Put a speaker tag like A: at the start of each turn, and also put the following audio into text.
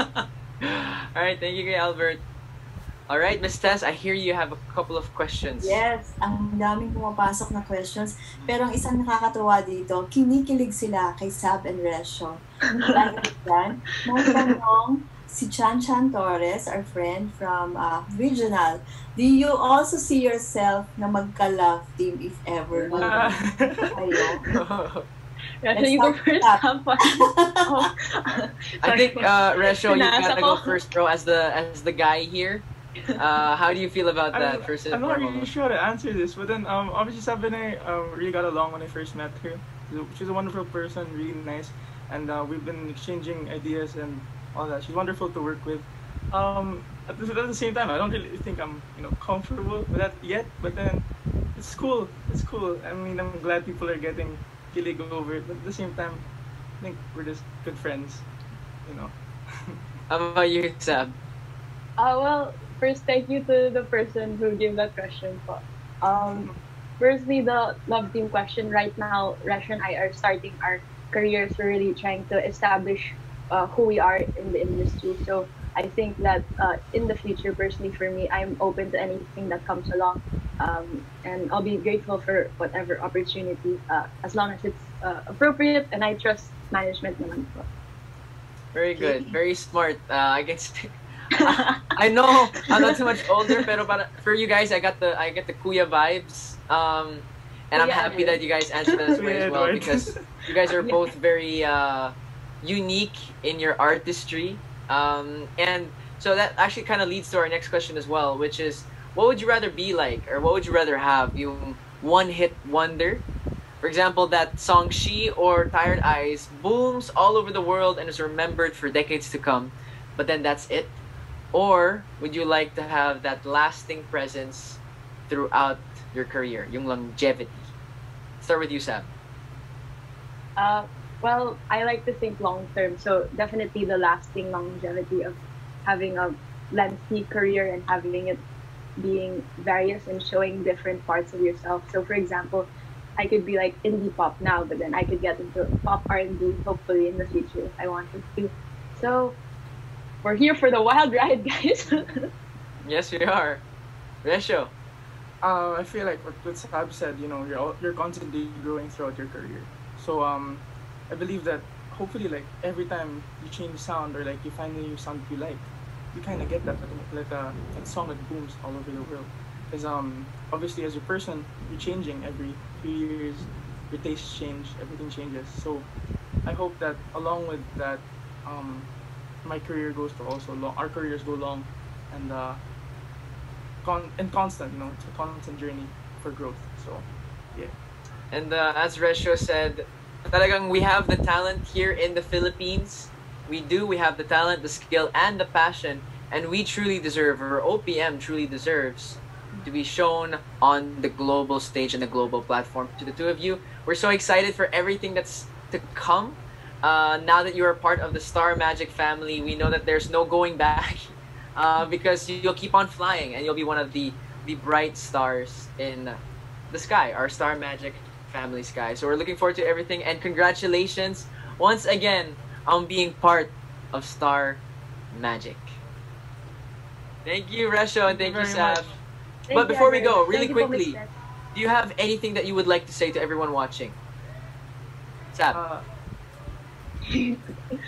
A: Alright, thank you, kay Albert. Alright, Miss Tess, I hear you have a couple of questions.
B: Yes, ang daming pumapasok na questions. Pero ang isang nakakatuwa dito, kinikilig sila kay Sab and Resho. Dyan, may tanong si Chan Chan Torres, our friend from uh, Regional. Do you also see yourself na magka-love team if ever?
C: Ah.
B: Kayo?
C: Yeah, so you go first,
B: up.
C: Hampa. oh.
A: I think uh, Resho, you
C: Pinasa
A: gotta go first, bro. As the as the guy here, uh, how do you feel about that?
C: I'm,
A: first
C: I'm not really
A: foremost?
C: sure how to answer this, but then um, obviously Sabi and I um, really got along when I first met her. She's a wonderful person, really nice, and uh, we've been exchanging ideas and all that. She's wonderful to work with. Um, at the, at the same time, I don't really think I'm you know comfortable with that yet, but then it's cool. It's cool. I mean, I'm glad people are getting kilig over it, but at the same time, I think we're just good friends, you know.
A: How about you, Sab?
D: Uh, well, first, thank you to the person who gave that question. Po. Um, firstly, the love team question. Right now, Rash and I are starting our careers. We're really trying to establish uh, who we are in the industry. So I think that uh, in the future, personally for me, I'm open to anything that comes along. Um, and I'll be grateful for whatever opportunity, uh, as long as it's uh, appropriate and I trust management naman po.
A: Very good. Very smart. Uh, I guess. I know I'm not too much older, pero para, for you guys, I got the I get the kuya vibes. Um, and I'm
D: Kuya
A: happy that you guys answered that as well
C: Edward.
A: because you guys are both very uh, unique in your artistry. Um, and so that actually kind of leads to our next question as well, which is, what would you rather be like, or what would you rather have? Yung one hit wonder, for example, that song "She" or "Tired Eyes" booms all over the world and is remembered for decades to come, but then that's it. Or would you like to have that lasting presence throughout your career, yung longevity? Start with you, Sam.
D: Uh, well, I like to think long term, so definitely the lasting longevity of having a lengthy career and having it being various and showing different parts of yourself. So, for example, I could be like indie pop now, but then I could get into pop R and B hopefully in the future if I wanted to. So, we're here for the wild ride, guys.
A: Yes, we are. Resho.
C: Uh, I feel like what, what Sab said, you know, you're all, you're constantly growing throughout your career. So um, I believe that hopefully like every time you change sound or like you find a new sound you like, you kind of get that like a like song that booms all over the world. Because um, obviously as a person, you're changing every few years. Your tastes change, everything changes. So I hope that along with that, um, my career goes to also long. Our careers go long, and uh, con- and constant. You know, it's a constant journey for growth. So yeah.
A: And uh, as Resho said, talagang we have the talent here in the Philippines. We do. We have the talent, the skill, and the passion. And we truly deserve, or OPM truly deserves, to be shown on the global stage and the global platform. To the two of you, we're so excited for everything that's to come. Uh, now that you are part of the Star Magic family, we know that there's no going back uh, because you'll keep on flying and you'll be one of the, the bright stars in the sky, our Star Magic family sky. So we're looking forward to everything and congratulations once again on being part of Star Magic. Thank you, Resho, and thank, you,
C: very
A: Sab.
C: much.
D: Thank
A: But
D: you,
A: before we go, really
D: Thank you for
A: quickly. Do you have anything that you would like to say to everyone watching? Sab.
C: Uh,